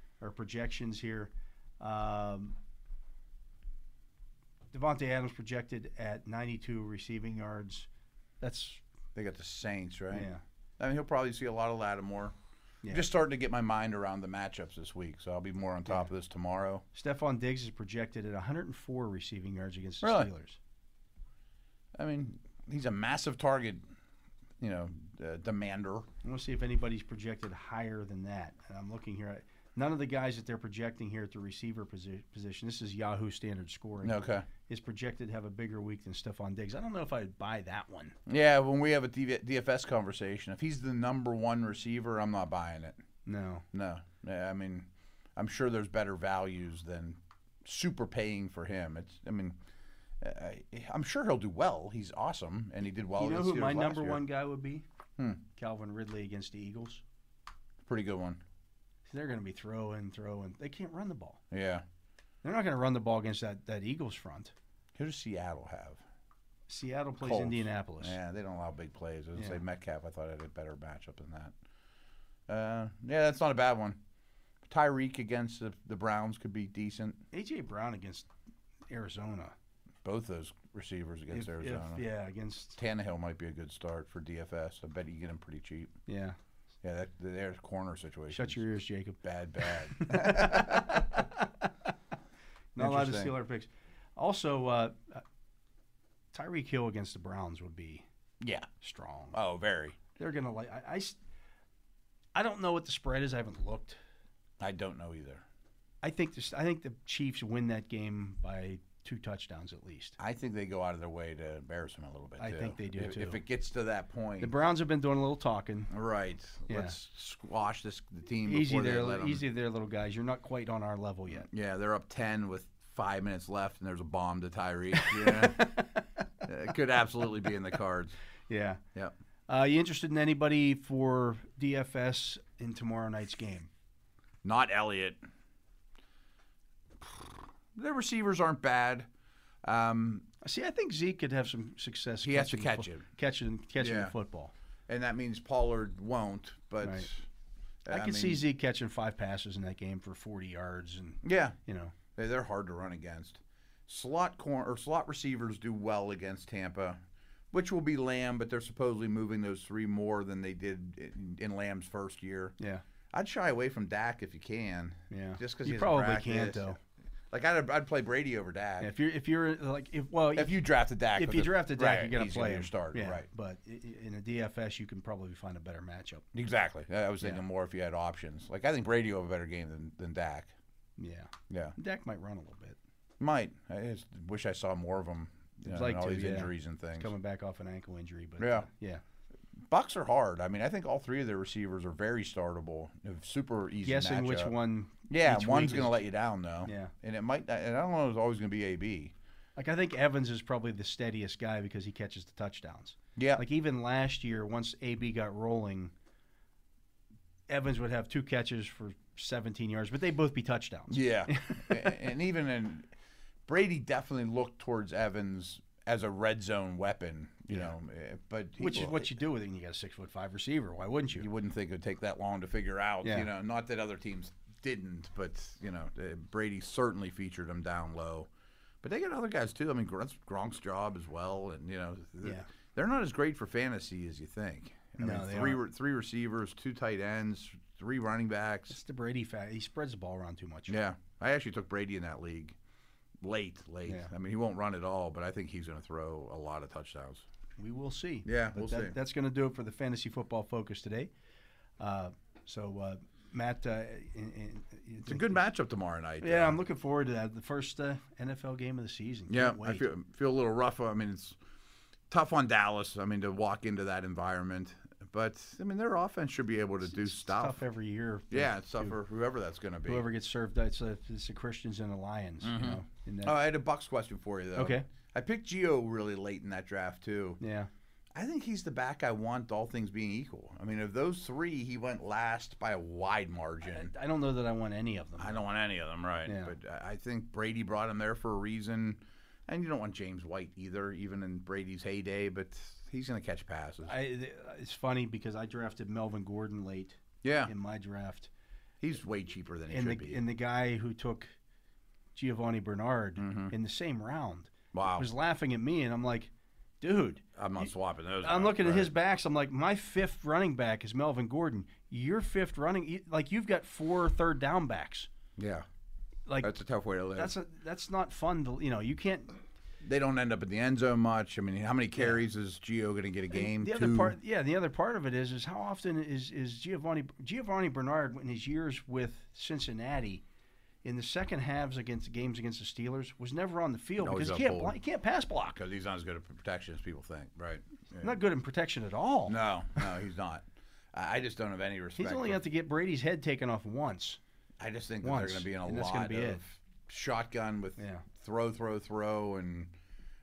or projections here. Um, Devontae Adams projected at 92 receiving yards. That's They got the Saints, right? yeah. I mean, he'll probably see a lot of Lattimore. Yeah. Just starting to get my mind around the matchups this week, so I'll be more on top of this tomorrow. Stephon Diggs is projected at 104 receiving yards against the Really? Steelers. I mean, he's a massive target, you know, uh, demander. I want to see if anybody's projected higher than that. And I'm looking here. at- None of the guys that they're projecting here at the receiver posi- position, this is Yahoo standard scoring, Okay. is projected to have a bigger week than Stephon Diggs. I don't know if I'd buy that one. Yeah, when we have a DV DFS conversation, if he's the number one receiver, I'm not buying it. No. No, Yeah, I mean, I'm sure there's better values than super paying for him. It's, I mean, I, I'm sure he'll do well. He's awesome, and he did well. you know against who Steelers my last number year. one guy would be? Hmm. Calvin Ridley against the Eagles. pretty good one. They're going to be throwing, throwing. They can't run the ball. Yeah, They're not going to run the ball against that, that Eagles front. who does Seattle have? Seattle plays Colts. Indianapolis. Yeah, they don't allow big plays. I was gonna Yeah. say Metcalf. I thought I had a better matchup than that. Uh, yeah, that's not a bad one. Tyreek against the, the Browns could be decent. A.J. Brown against Arizona. Both those receivers against If- if- Arizona. yeah, against. Tannehill might be a good start for DFS. I bet you get him pretty cheap. Yeah. Yeah, that their corner situation. Shut your ears, Jacob. bad, bad. Not allowed to Interesting. steal our picks. Also, uh, uh, Tyreek Hill against the Browns would be yeah. strong. Oh, very. They're gonna like. I, I s- I don't know what the spread is. I haven't looked. I don't know either. I think this. I think the Chiefs win that game by two touchdowns at least. I think they go out of their way to embarrass him a little bit. I too. think they do, if, If too. it gets to that point, The Browns have been doing a little talking. right? Yeah. Let's squash this the team. Easy before they there, let 'em- Mm. easy there, little guys. You're not quite on our level yet. Yeah, they're up ten with five minutes left, and there's a bomb to Tyreek. Yeah. it could absolutely be in the cards. Yeah. Yep. Uh, you interested in anybody for DFS in tomorrow night's game? Not Elliott. Their receivers aren't bad. Um, See, I think Zeke could have some success. He has to catching the catch fo- it. catching catching Yeah. the football. and that means Pollard won't. But Right. uh, I, could mean, see Zeke catching five passes in that game for 40 yards, and Yeah, you know, they- they're hard to run against. Slot corner or slot receivers do well against Tampa, which will be Lamb, but they're supposedly moving those three more than they did in, in Lamb's first year. yeah, I'd shy away from Dak if you can. yeah. Just because you probably can't though. Like I'd, I'd play Brady over Dak. Yeah, if you're if you're like if well if, you drafted Dak, if with you the- draft a Dak, right, you're gonna he's play be him. your starter, yeah, right? But i- i- in a DFS, you can probably find a better matchup. Exactly. I was thinking Yeah. more if you had options. Like I think Brady will have a better game than, than Dak. Yeah, Yeah, Dak might run a little bit. might. I just wish I saw more of him. You know, like and all to, these yeah. injuries and things. Coming back off an ankle injury, but Yeah. uh, yeah. Bucks are hard. I mean, I think all three of their receivers are very startable. They're Super easy. Guessing which matchup. one? Yeah, each one's week is- going to let you down though. Yeah. and it might. And I don't know. It's always going to be AB. Like I think Evans is probably the steadiest guy because he catches the touchdowns. Yeah, Like even last year, once AB got rolling, Evans would have two catches for 17 yards, but they'd both be touchdowns. yeah. A- and even in Brady definitely looked towards Evans as a red zone weapon. You Yeah. know, eh, but he- Which is what you do with it. And you got a six foot five receiver. Why wouldn't you you? wouldn't think it would take that long to figure out. Yeah. You know, not that other teams didn't, but you know, eh, Brady certainly featured him down low. But they got other guys too. I mean, Gr- that's Gronk's job as well, and you know, th- Yeah. they're not as great for fantasy as you think. I No, mean, they 3 aren't. re- three receivers, two tight ends, three running backs. It's the Brady fact. He spreads the ball around too much. Yeah, I actually took Brady in that league late, late. Yeah. I mean, he won't run at all, but I think he's going to throw a lot of touchdowns. We will see. Yeah, But we'll that- see. That's going to do it for the fantasy football focus today. Uh, so, uh, Matt, uh, in, in, It's a good matchup tomorrow night. Yeah, uh, I'm looking forward to that. The first uh, NFL game of the season. Yeah, Can't I wait. feel feel a little rough. I mean, it's tough on Dallas. I mean, to walk into that environment, but I mean, their offense should be able to do It's tough stuff. every year. for- Yeah, it's to tough for whoever that's going to be. Whoever gets served, it's, uh it's the Christians and the Lions. You know, in that, Oh, I had a Bucks question for you though. Okay. I picked Geo really late in that draft too. yeah. I think he's the back I want, all things being equal. I mean, of those three, he went last by a wide margin. I don't know that I want any of them. I don't want any of them, right? Yeah. But I I think Brady brought him there for a reason, and you don't want James White either, even in Brady's heyday. But he's going to catch passes. I, th- it's funny because I drafted Melvin Gordon late yeah, in my draft, he's way cheaper than he and should the be. and the guy who took Giovanni Bernard Mhm. in the same round wow, was laughing at me, and I'm like, dude, I'm not swapping those. I'm out, looking at right. his backs. I'm like, my fifth running back is Melvin Gordon. Your fifth running, you- like you've got four third down backs. Yeah, Like that's a tough way to live. that's a, that's not fun to you know you can't they don't end up at the end zone much. I mean, how many carries is Gio going to get a game? the other Two? part yeah the other part of it is is how often is is Giovanni Giovanni Bernard in his years with Cincinnati in the second halves against games against the Steelers was never on the field No, because he he's can't up blo- he can't pass block because he's not as good at protection as people think, right? Yeah. not good in protection at all No, no, he's not. I I just don't have any respect. he's only for- got to get Brady's head taken off once I just think that once, they're going to be in a and that's gonna lot be of it. shotgun with Yeah. throw, throw, throw, and